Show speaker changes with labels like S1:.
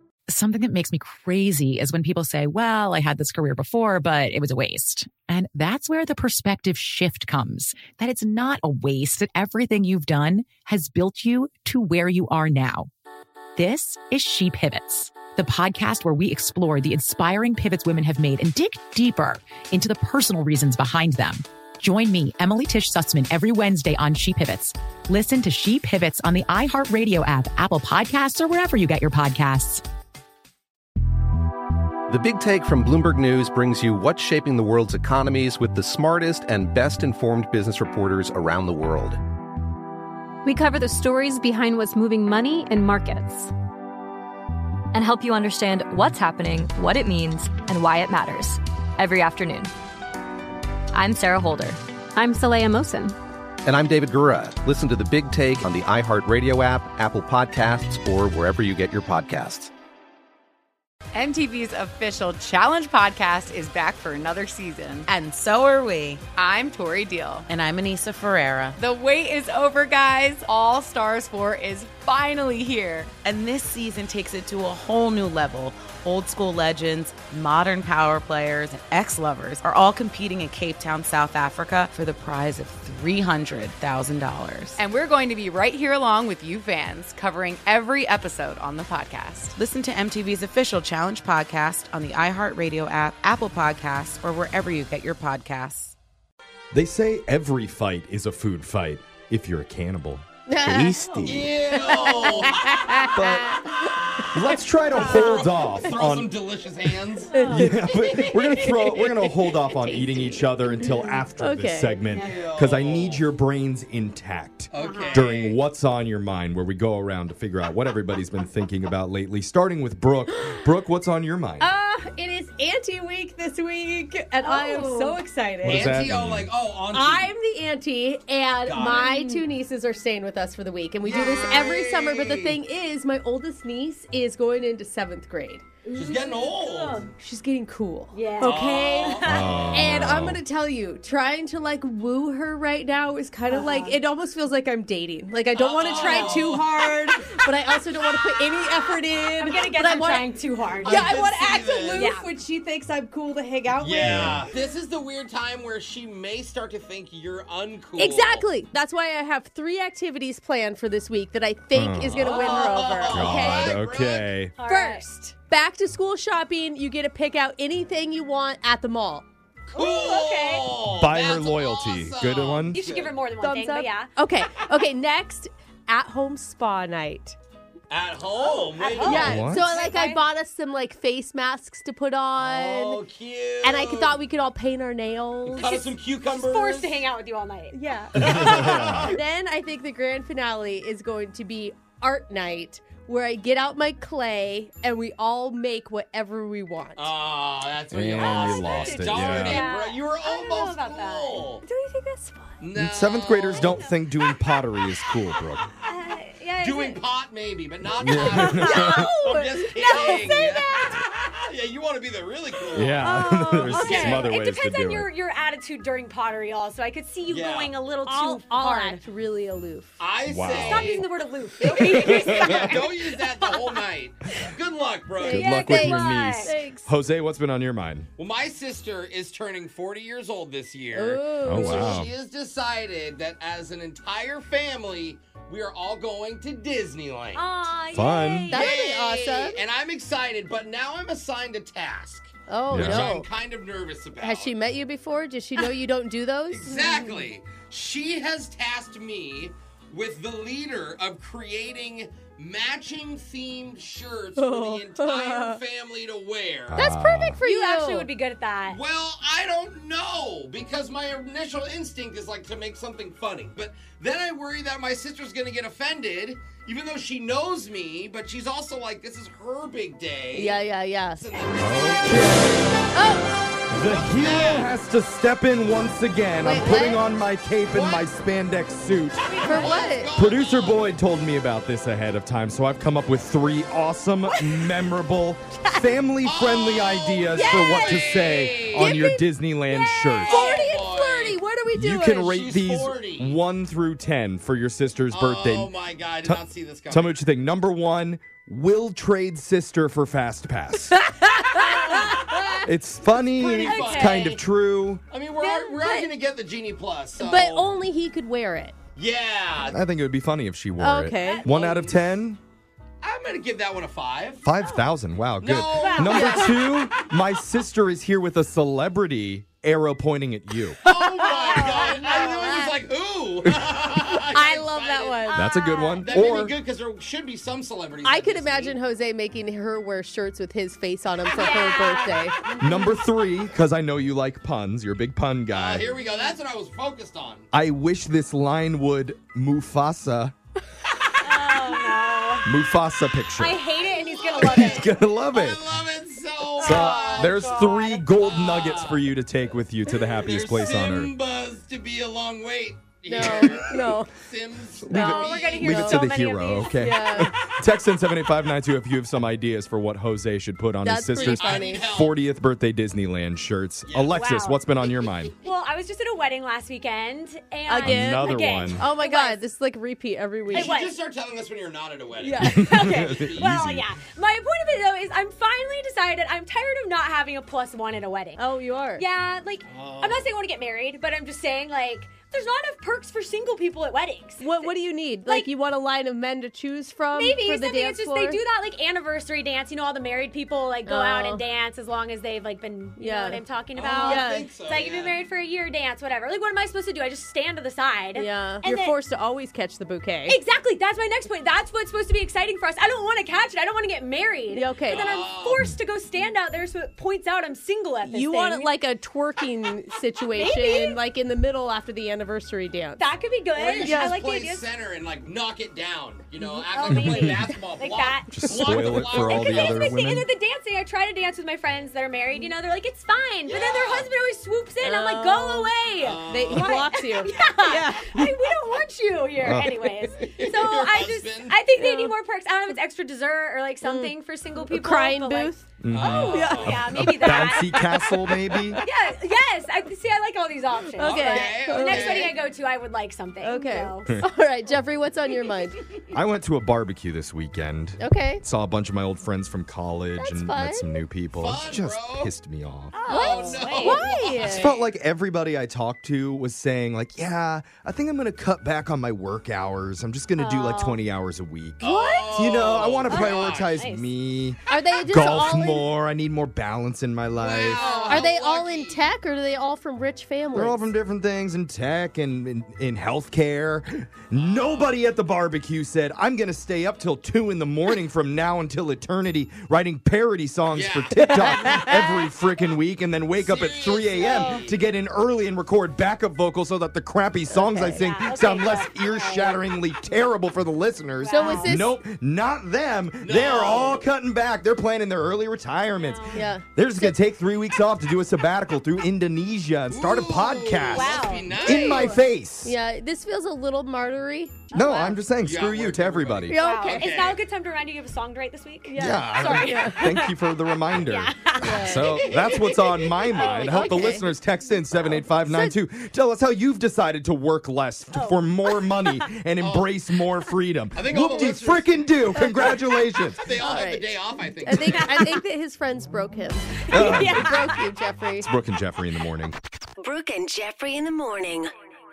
S1: Something that makes me crazy is when people say, well, I had this career before, but it was a waste. And that's where the perspective shift comes that it's not a waste, that everything you've done has built you to where you are now. This is She Pivots the podcast where we explore the inspiring pivots women have made and dig deeper into the personal reasons behind them. Join me, Emily Tish Sussman, every Wednesday on She Pivots. Listen to She Pivots on the iHeartRadio app, Apple Podcasts, or wherever you get your podcasts.
S2: The Big Take from Bloomberg News brings you what's shaping the world's economies with the smartest and best informed business reporters around the world.
S3: We cover the stories behind what's moving money and markets
S4: and help you understand what's happening, what it means, and why it matters every afternoon. I'm Sarah Holder.
S3: I'm Saleya Mosin.
S2: And I'm David Gura. Listen to the big take on the iHeartRadio app, Apple Podcasts, or wherever you get your podcasts.
S5: MTV's official Challenge podcast is back for another season.
S6: And so are we.
S5: I'm Tori Deal.
S6: And I'm Anissa Ferreira.
S5: The wait is over, guys. All Stars 4 is finally here.
S6: And this season takes it to a whole new level. Old school legends, modern power players, and ex lovers are all competing in Cape Town, South Africa for the prize of $300,000.
S5: And we're going to be right here along with you fans, covering every episode on the podcast.
S6: Listen to MTV's official Challenge podcast on the iHeartRadio app, Apple Podcasts, or wherever you get your podcasts.
S7: They say every fight is a food fight if you're a cannibal.
S8: Tasty.
S7: but let's try to hold off
S8: Throw
S7: on
S8: some delicious hands.
S7: yeah, but we're gonna throw. We're gonna hold off on eating each other until after
S3: Okay.
S7: this segment because I need your brains intact
S8: Okay.
S7: during what's on your mind, where we go around to figure out what everybody's been thinking about lately. Starting with Brooke. Brooke, what's on your mind?
S9: Ah, it is anti week this week, and I am so excited.
S7: What does that
S8: Auntie, oh,
S7: mean?
S8: like, oh, auntie.
S9: I'm the auntie, and
S8: Got
S9: my two nieces are staying with us for the week, and we do this every summer. But the thing is, my oldest niece is going into seventh grade.
S8: She's getting old.
S9: She's getting cool.
S10: Yeah.
S9: Okay.
S7: Oh.
S9: And I'm gonna tell you, trying to like woo her right now is kind of
S8: Uh-huh.
S9: like it almost feels like I'm dating. Like I don't want to try too hard, but I also don't want to put any effort in.
S10: I'm gonna guess
S9: but I
S10: I'm
S9: wanna-
S10: trying too hard.
S9: Yeah,
S8: I
S9: I
S8: did
S9: want to
S8: see
S9: act
S8: this.
S9: aloof
S10: Yeah.
S9: when she thinks I'm cool to hang out with.
S8: Yeah. This is the weird time where she may start to think you're uncool.
S9: Exactly. That's why I have three activities planned for this week that I think is going to win her over.
S7: Oh, God.
S9: Okay.
S8: oh, Brooke.
S7: Okay.
S10: All right.
S9: First, back to school shopping. You get to pick out anything you want at the mall.
S8: Cool.
S10: okay.
S7: Buy her
S8: Oh, That's
S7: loyalty.
S8: awesome.
S7: Good one.
S10: You should give her more than one
S9: Thumbs
S10: thing,
S9: up.
S10: but yeah.
S9: Okay. Okay. Next, at home spa night.
S8: At home.
S10: Oh, at
S8: wait.
S10: home.
S9: Yeah.
S7: What?
S9: So like
S10: Okay.
S9: I bought us some like face masks to put on.
S8: Oh, cute.
S9: And I thought we could all paint our nails.
S8: Cut us some cucumbers.
S10: Forced to hang out with you all night.
S9: Yeah. then I think the grand finale is going to be art night where I get out my clay and we all make whatever we want.
S8: Oh, that's where you
S7: Yeah,
S8: lost
S7: you lost it,
S8: Darn
S10: yeah.
S8: it, bro. You were
S10: don't know
S8: almost
S10: about that.
S8: cool.
S10: Don't you think that's fun?
S8: No.
S7: Seventh graders don't think doing pottery is cool, Brooke.
S10: Uh, yeah. is
S8: Doing
S10: it-
S8: pot, maybe, but not pot. no! I'm just kidding.
S10: say
S8: yeah, you want to be the really cool one.
S7: Yeah.
S10: Oh.
S7: There's
S10: okay.
S7: some other
S10: it
S7: ways to
S10: depends
S7: do
S10: on your,
S7: it.
S10: your attitude during pottery also. I could see you
S8: Yeah.
S10: going a little too
S9: I'll, I'll
S10: hard.
S9: act really aloof.
S8: I
S7: Wow.
S8: say.
S10: Stop using the word aloof.
S8: Yeah, don't use that the whole night. Good luck, bro.
S7: Good
S9: Yeah,
S7: luck with your
S10: thanks.
S7: niece.
S9: Thanks.
S7: Jose, what's been on your mind?
S8: Well, my sister is turning 40 years old this year.
S9: Ooh.
S7: Oh,
S8: So
S7: wow.
S8: she has decided that as an entire family, we are all going to Disneyland.
S10: Aw,
S7: Fun.
S10: yay.
S9: That'll
S8: Yay!
S9: be awesome.
S8: And I'm excited, but now I'm assigned a task.
S9: Oh,
S7: Yeah.
S8: Which I'm
S9: no.
S8: kind of nervous about.
S9: Has she met you before? Does she know you don't do those?
S8: Exactly. She has tasked me with the leader of creating matching themed shirts
S10: Oh.
S8: for the entire family to wear.
S10: That's perfect for you.
S8: You
S10: actually would be good at that.
S8: Well, I don't know because my initial instinct is like to make something funny. But then I worry that my sister's going to get offended even though she knows me, but she's also like this is her big day.
S9: Yeah, yeah, yeah.
S7: The heel has to step in once again.
S9: Wait,
S7: I'm putting
S9: what?
S7: on my cape and my spandex suit.
S9: For what?
S7: Producer Boyd told me about this ahead of time, so I've come up with three awesome, memorable, family
S8: Oh,
S7: friendly ideas for what to say on your Disneyland shirts.
S9: Forty and flirty. What are we doing?
S7: You can rate these 1 through 10 for your sister's birthday.
S8: Oh my god, I did
S7: T-
S8: not see this coming.
S7: Tell me what you think. Number one, will trade sister for fast pass. it's funny.
S8: Pretty
S7: It's,
S8: funny.
S7: kind of true.
S8: I mean, we're al- we're going to get the Genie Plus. So.
S9: But only he could wear it.
S8: yeah.
S7: I think it would be funny if she wore
S9: Okay.
S7: it. One out of ten.
S8: I'm going to give that one a 5.
S7: Five thousand. Wow, Oh, good.
S8: No.
S7: Number
S8: Yeah.
S7: two, my sister is here with a celebrity arrow pointing at you.
S8: Oh my god. I knew it was like, ooh. I
S9: love that one.
S7: That's a good one.
S8: That may
S7: or
S8: be good because there should be some celebrities.
S9: I
S8: that
S9: could
S8: just-
S9: imagine Jose making her wear shirts with his face on them for her birthday.
S7: number three, because I know you like puns. You're a big pun guy.
S8: Uh, here we go. That's what I was focused on.
S7: I wish this line would Mufasa. oh no. Mufasa picture.
S10: I hate it, and he's gonna love it. Oh,
S7: He's gonna love it.
S8: love it so
S7: So there's three gold nuggets for you to take with you to the happiest place on earth.
S8: Simba's to be a long wait.
S9: no.
S8: Sims.
S10: Oh,
S7: Leave it- leave it to the hero, okay? Text in 78592 if you have some ideas for what Jose should put on
S10: That's
S7: his
S10: pretty
S7: sister's
S10: funny.
S7: 40th birthday Disneyland shirts. Alexis,
S10: Wow.
S7: what's been on your mind?
S10: Well, I was just at a wedding last weekend, and
S7: Again? Another one.
S9: Oh my god, this is like repeat every
S8: You
S9: week.
S8: should just start telling us when you're not at a wedding.
S9: Yeah.
S10: Well, yeah. My point of it though is I'm finally decided I'm tired of not having a plus one at a wedding.
S9: Oh, you are?
S10: Yeah, like I'm not saying I want to get married, but I'm just saying like there's not enough perks for single people at weddings.
S9: What What do you need? Like, you want a line of men to choose from?
S10: Maybe
S9: for the
S10: something it's
S9: dance
S10: just
S9: floor?
S10: they do that like anniversary dance. You know, all the married people like go out
S9: Oh.
S10: and dance as long as they've like been. You
S9: Yeah.
S10: know what I'm talking
S9: Oh,
S10: about?
S9: I Yeah. think so,
S10: it's like you've been married for a year, dance, whatever. Like, what am I supposed to do? I just stand to the side.
S9: Yeah,
S10: And
S9: you're
S10: then-
S9: forced to always catch the bouquet.
S10: Exactly. That's my next point. That's what's supposed to be exciting for us. I don't want to catch it. I don't want to get married.
S9: Yeah, okay.
S10: But then I'm forced to go stand out there, so it points out I'm single at this.
S9: You want it
S10: thing.
S9: like a twerking situation,
S10: Maybe.
S9: like in the middle after the anniversary dance.
S10: that could be good.
S8: Or you should
S10: I
S8: just
S10: like the
S8: play
S10: idea.
S8: center and like knock it down. You know, act
S10: Oh,
S8: like you're
S10: maybe.
S8: playing basketball.
S10: Like
S8: block.
S10: that.
S7: Just
S8: Block
S7: spoil
S8: the
S7: it for
S8: block.
S7: all the other
S10: Like the end
S7: women.
S10: of the dancing, I try to dance with my friends that are married. You know, they're like, it's fine. But then their husband always swoops in. I'm like,
S8: Oh.
S10: go away.
S9: They- he
S10: Why?
S9: blocks you.
S10: yeah. I, we don't want you here.
S9: Oh.
S10: Anyways. So I just, I think they need more perks. I don't know if it's extra dessert or like something for single people.
S9: Mm. crying
S10: but, like,
S9: booth?
S10: Oh,
S7: Mm.
S10: yeah, yeah,
S7: A-
S10: maybe
S7: a
S10: that.
S7: Bouncy castle, maybe?
S10: Yeah, yes. I see. I like all these options.
S9: Okay, Okay,
S10: but The next
S9: okay.
S10: wedding I go to, I would like something.
S9: Okay.
S10: so.
S9: All right, Jeffrey, what's on your mind?
S7: I went to a barbecue this weekend.
S9: Okay.
S7: Saw a bunch of my old friends from college and
S9: fun.
S7: met some new people. it just pissed me off.
S10: Oh.
S9: Oh, what?
S7: I
S9: Why?
S7: just felt like everybody I talked to was saying, like, yeah, I think I'm going to cut back on my work hours. I'm just going to do like
S9: Oh.
S7: 20 hours a week.
S9: What?
S7: You know, I want to
S9: Oh,
S7: prioritize
S9: nice.
S7: me,
S9: Are they just
S7: golf
S9: all in,
S7: more. I need more balance in my life.
S9: Are they all in tech or are they all from rich families?
S7: They're all from different things in tech and in, in healthcare. Nobody at the barbecue said, I'm going to stay up till 2 in the morning from now until eternity writing parody songs for TikTok every freaking week and then wake up at 3 a.m. to get in early and record backup vocals so that the crappy songs I sing sound less ear shatteringly terrible for the listeners.
S9: So is this-
S7: Nope, not them. They're all cutting back. They're planning their early retirements.
S9: Yeah.
S7: They're just gonna take three weeks off to do a sabbatical through Indonesia and start a podcast in my face.
S9: Yeah, Oh, this feels a little martyry.
S7: No, I'm just saying, screw you to everybody.
S9: Yeah, okay.
S10: Wow. Is now a good time to remind you you have a song to write this week?
S7: Yeah, I-
S10: Sorry.
S7: thank you for the reminder. So that's what's on my mind. I hope the
S10: Okay.
S7: listeners text in 78592. Tell us how you've decided to work less t- for more money and embrace more freedom.
S8: I think all the
S7: Whoop de
S8: listeners-
S7: frickin' do. Congratulations.
S8: They all,
S9: All
S8: have
S9: right.
S8: the day off, I think. Oh.
S9: I think I think that his friends broke him.
S7: Uh.
S9: They broke you, Jeffrey.
S7: It's Brooke and Jeffrey in the morning.
S11: Brooke and Jeffrey in the morning.